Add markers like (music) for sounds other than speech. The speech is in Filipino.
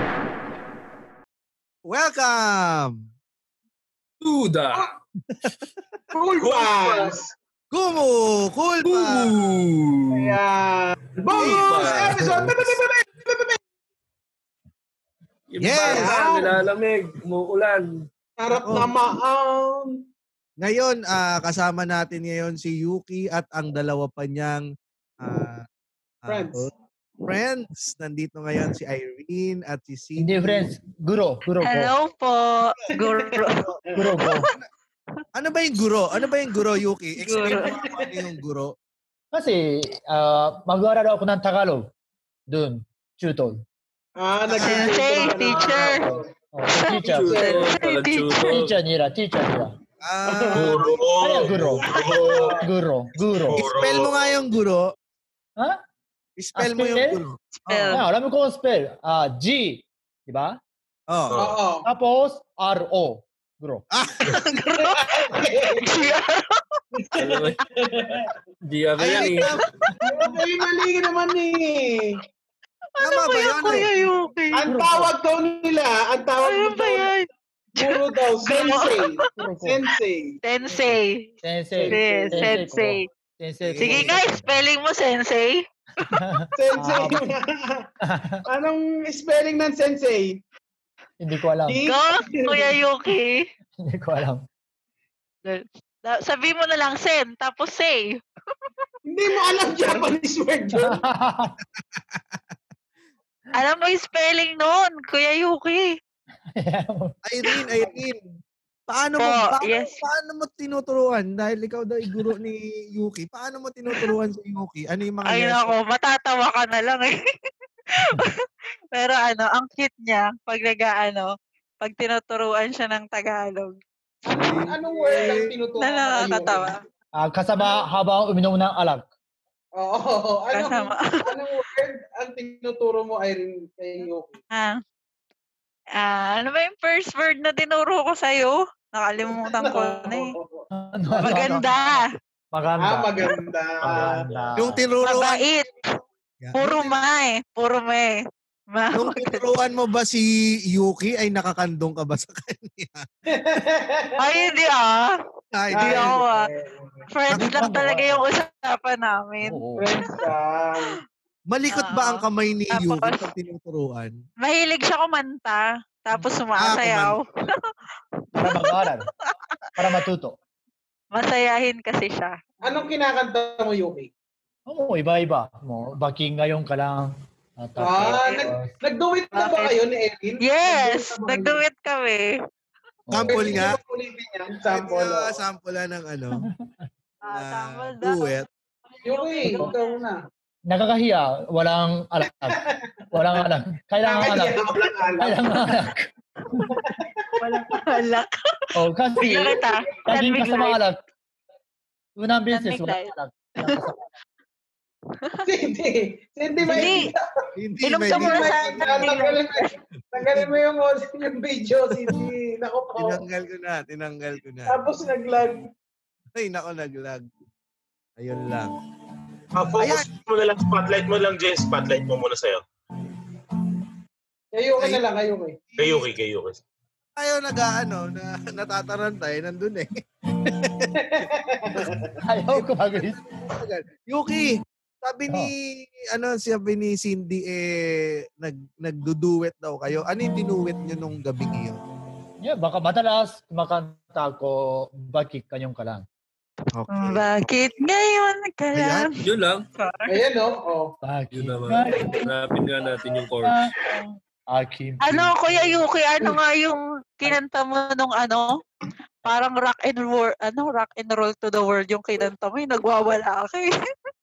Welcome! Ah! To the (laughs) Cool Pals! Kumu! Cool pa! Ooh! Ayan. Bonus Hey, episode! Yung ah. Yes! parang Nilalamig, umuulan. Sarap Oh. na maam. Ngayon, ah, kasama natin ngayon si Yuki at ang dalawa pa niyang ah, ah, Friends. friends. Nandito ngayon si Irene at si Cindy. Hindi, friends. Guro. Guro ko. Hello po, (laughs) guru. Guro ko. Ano ba yung guro? Ano ba yung guro, Yuki? Explain Guro. mo kung ano yung guro. Kasi, ah mag-aaral ako ng Tagalog. Doon. Tutol. Ah, naging Sensei, teacher. Oh, (laughs) teacher. Teacher nila. Teacher nila. Ah, Guro. Kaya guro. Guro. Guro. spell mo nga yung guro. Ha? Spell mo Ah, yung spell? guro. Spell. Ah, alam ko ang spell. Ah, G. Diba? Oh. Ah. Oo. Tapos, R-O. Guro. Di ako Ay, yan eh. tama, Ano yung maling naman eh? tama Ano ba oh? eh? Kaya yun? Ano kuya Yuki. Ang tawag daw nila, ang tawag Ano nila, ba yan? guro daw, sensei. Guro ko. Sensei. Sensei. Sensei. Yes, Sensei sensei. Sensei ko. Sige guys, spelling mo sensei. Sensei. Anong spelling ng sensei? (laughs) Hindi ko alam. D? Go, (laughs) kuya Yuki. Hindi ko alam. (laughs) Da- Sabi mo na lang sen, tapos say. Hindi mo alam Japanese word yun. Alam mo yung spelling noon, kuya Yuki. Irene, Irene. Paano mo, paano, Po, yes. paano mo tinuturuan? Dahil ikaw daw yung guro ni Yuki. Paano mo tinuturuan si Yuki? Ano yung mga Ay yes? nako, matatawa ka na lang eh. (laughs) Pero ano, ang cute niya pag nag-ano, pag tinuturuan siya ng Tagalog. Anong word ang tinutukan? Na nakakatawa. Ah, kasama habang uminom ng alak. Oo. (laughs) Anong, Kasama. anong word ang tinuturo mo, Irene, kay Yuki? Ah. Ah, ano ba yung first word na tinuro ko sa'yo? (laughs) Nakalimutan ko na eh. Ano, ano, ano? Maganda. Maganda. Ah, maganda. Maganda. Ah, Yung tinuruan, Mabait. Puro ma eh. Puro ma eh. Ma. Nung tinuruan mo ba si Yuki ay nakakandong ka ba sa kanya? (laughs) Ay, hindi ah. Ay, Ay, di Hindi ako ah. eh, Friends lang talaga yung usapan namin. Oo. Friends lang. Malikot ba Ah, ang kamay ni Tapos- Yuki pag tinuturuan? Mahilig siya kumanta. Tapos sumasayaw. Para mag-aral. Para matuto. Masayahin kasi siya. Anong kinakanta mo, Yuki? Oo, iba-iba. Mo, baking ngayon ka lang. At, Ah, tapos, Nag-duet na ba Bakit? kayo ni Erin? Yes! Nag-duet Nagduet kami. oo. Sample nga. Sample. Pwede na oh. sample na ng ano, (laughs) Ah, na sample daw. duet. Yuki, ikaw (laughs) na. Nakakahiya. Walang alam. Walang alam. Kailangan alam. Nakakaya ka lang alam. Kailangan alam. Walang alak. Oh, kasi, Bigla kita. laging Nandbig kasama light. alam. Unang beses, Nandbig walang light. alam. (laughs) Cindy, Cindy, may Hindi. Hindi, Inom may ka muna sa Tanggalin mo, tanggalin mo yung, yung video, Cindy. Naku po. Tinanggal ko na, tinanggal ko na. Tapos nag-lag. Ay, nako, naglag. Ayun lang. Ah, focus mo na lang, spotlight mo lang, Jen. Spotlight mo muna sa'yo. Kayo ka na lang, kayo kayo. eh. Kay Yuki, kay Yuki. Tayo nag-ano, na, (laughs) natatarantay, nandun eh. (laughs) Ayaw ko mag-alis. Tagal. Yuki, sabi ni ano sabi ni Cindy eh nag nagduduet daw kayo. Ano yung dinuwet niyo nung gabi niyo? Yeah, baka madalas kumakanta ko bakit kanyong ka lang. Okay. Bakit ngayon ka Ayan. lang? Yun lang. Ayan, no? Oh. Yun Bakit? naman. ngayon Hanapin nga natin yung ka core. lang Aking Ano, Kuya Yuki, ano nga yung kinanta mo nung ano? Parang rock and roll, ano, rock and roll to the world yung kinanta mo. Yung nagwawala ako eh. (laughs)